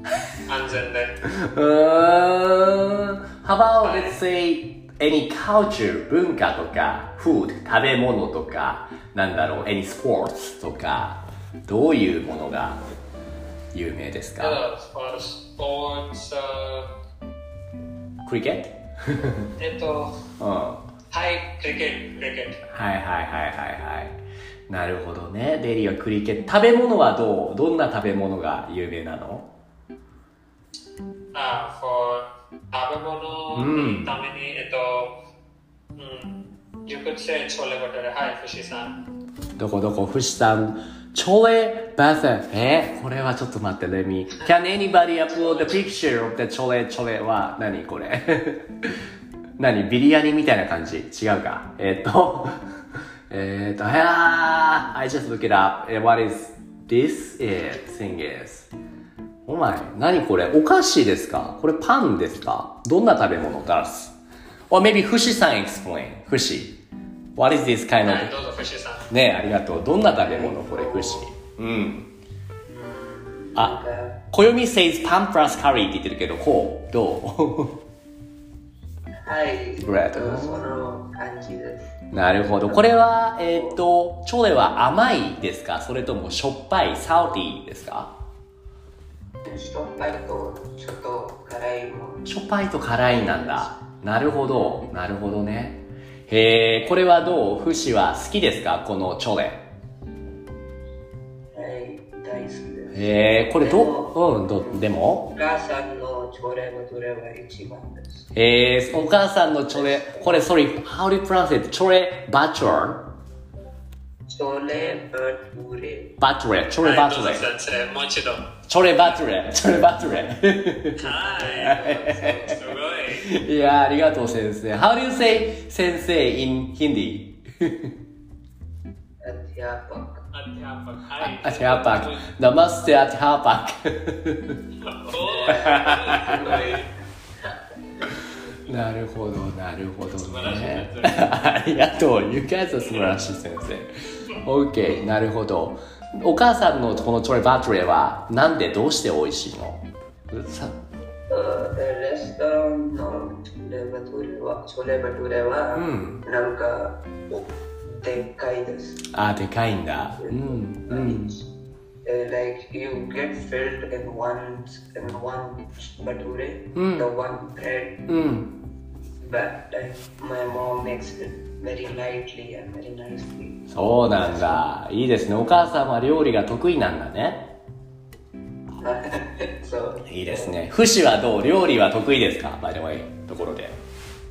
安全で。うーん How about let's say any culture 文化とか food 食べ物とかなんだろう any sports とかどういうものが有名ですたかだ、for sports、uh, クリケットえっと、 うんははい、クリケット、クリケいはいはいはいはいなるほどねデリーはクリケット食べ物はどうどんな食べ物が有名なのット。あ、for Uh, 食べ物のために、えっと、うん、you mm, could say チョレバトレ、はい、フシさん。どこどこ、富士山、チョレバザえこれはちょっと待って、レミ。Can anybody upload the picture of the チョレチョレは、何こ れ何ビリヤニみたいな感じ違うかえーっと、 えーっと、あー I just look it up. Eh, What is this eh, thing is? お前、何これお菓子ですかこれパンですかどんな食べ物出す Or maybe 富士山 explain. 富士。What is this kind はい、 of どうぞフシさん。ねえありがとうどんな食べ物これフシうんあ暦 says パンプラスカリーって言ってるけどこうどはい。ブレッドえっとその感じです。う なるほどこれはえーっとチョレは甘いですかそれともしょっぱいサウティーですかしょっぱいとちょっと辛いもの。しょっぱいと辛いなんだなるほどなるほどねへえ、これはどうフシは好きですかこのチョレ。はい、大好きです。へえ、これでど、もうん、ど、でもお母さんの朝礼のどれが一番です。えー、お母さんのチョレ、これ、sorry, how do you pronounce it? チョレバチョル朝礼、バトレ、バチョレ、チョレバチョレはい、どう。ぞ先生もう一度。はチョレバチョレ、チョレバチ ョい、すごい。レ。いやー、ありがとう先生。How do you say 先生 in Hindi? アティアパク。アティアパック。アティアパック。ナマステアティアパおーすごい。ック。 なるほど、なるほど素晴らしいね先。ありがとう。You guys are 素晴らしい先生。OK、なるほど。お母さんのこのチョレバチョレは、なんでどうして美味しいのさ Hmm. レストランのレバトレは、朝礼バトレは、んなんか、でっかいです。あー、でかいんだ。うん、うん。 Uh, like you get filled in one in one bature, the one bread, うん。 but like my mom makes it very lightly and very nicely. そうなんだ。いいですね。お母さんは料理が得意なんだね。 so いいですね。フシはどう料理は得意ですかバイデイ。ところで。